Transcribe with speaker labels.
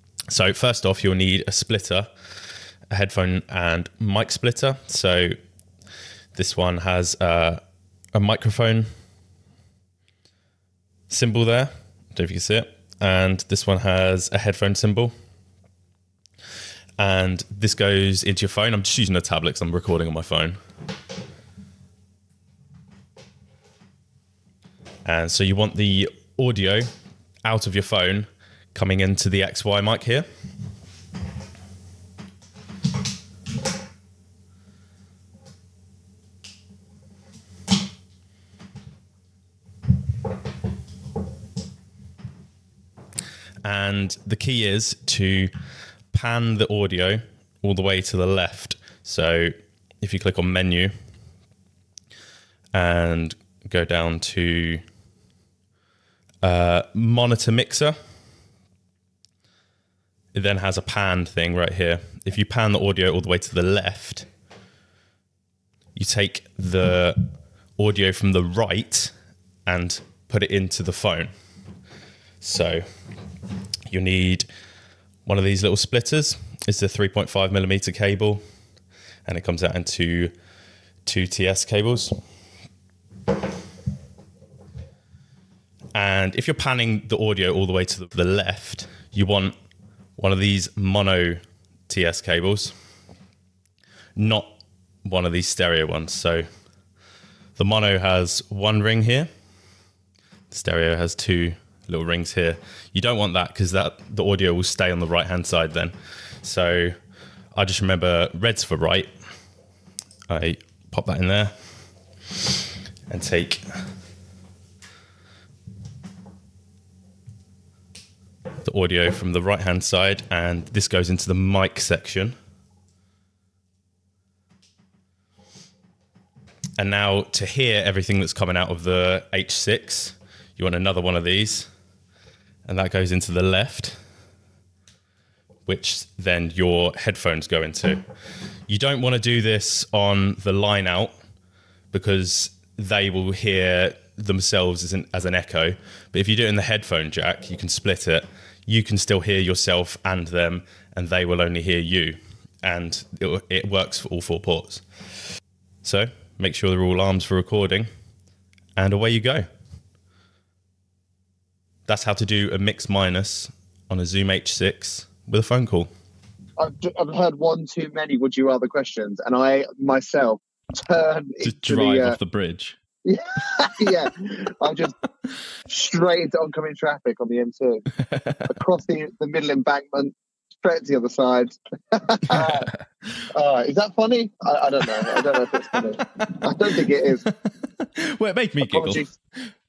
Speaker 1: So, first off, you'll need a splitter, a headphone and mic splitter. So, this one has uh, a microphone symbol there. I don't know if you can see it. And this one has a headphone symbol and this goes into your phone. I'm just using a tablet because I'm recording on my phone. And so you want the audio out of your phone coming into the XY mic here. And the key is to pan the audio all the way to the left. So if you click on menu and go down to uh, monitor mixer, it then has a pan thing right here. If you pan the audio all the way to the left, you take the audio from the right and put it into the phone. So you need one of these little splitters. is the 3.5 millimeter cable, and it comes out into two TS cables. And if you're panning the audio all the way to the left, you want one of these mono TS cables, not one of these stereo ones. So the mono has one ring here, the stereo has two little rings here. You don't want that because that the audio will stay on the right hand side then. So I just remember reds for right. I pop that in there and take the audio from the right hand side and this goes into the mic section. And now to hear everything that's coming out of the H6, you want another one of these and that goes into the left, which then your headphones go into. You don't want to do this on the line out because they will hear themselves as an, as an echo. But if you do it in the headphone jack, you can split it. You can still hear yourself and them, and they will only hear you. And it, it works for all four ports. So make sure they're all arms for recording, and away you go that's how to do a mix minus on a Zoom H6 with a phone call.
Speaker 2: I've, I've heard one too many would you rather questions, and I myself turn
Speaker 1: to drive the, uh, off the bridge.
Speaker 2: Yeah, yeah. I'm just straight into oncoming traffic on the M2 across the, the middle embankment, straight to the other side. uh, is that funny? I, I, don't know. I don't know if it's funny. I don't think it is.
Speaker 1: Well, it made me Apologies.
Speaker 2: giggle.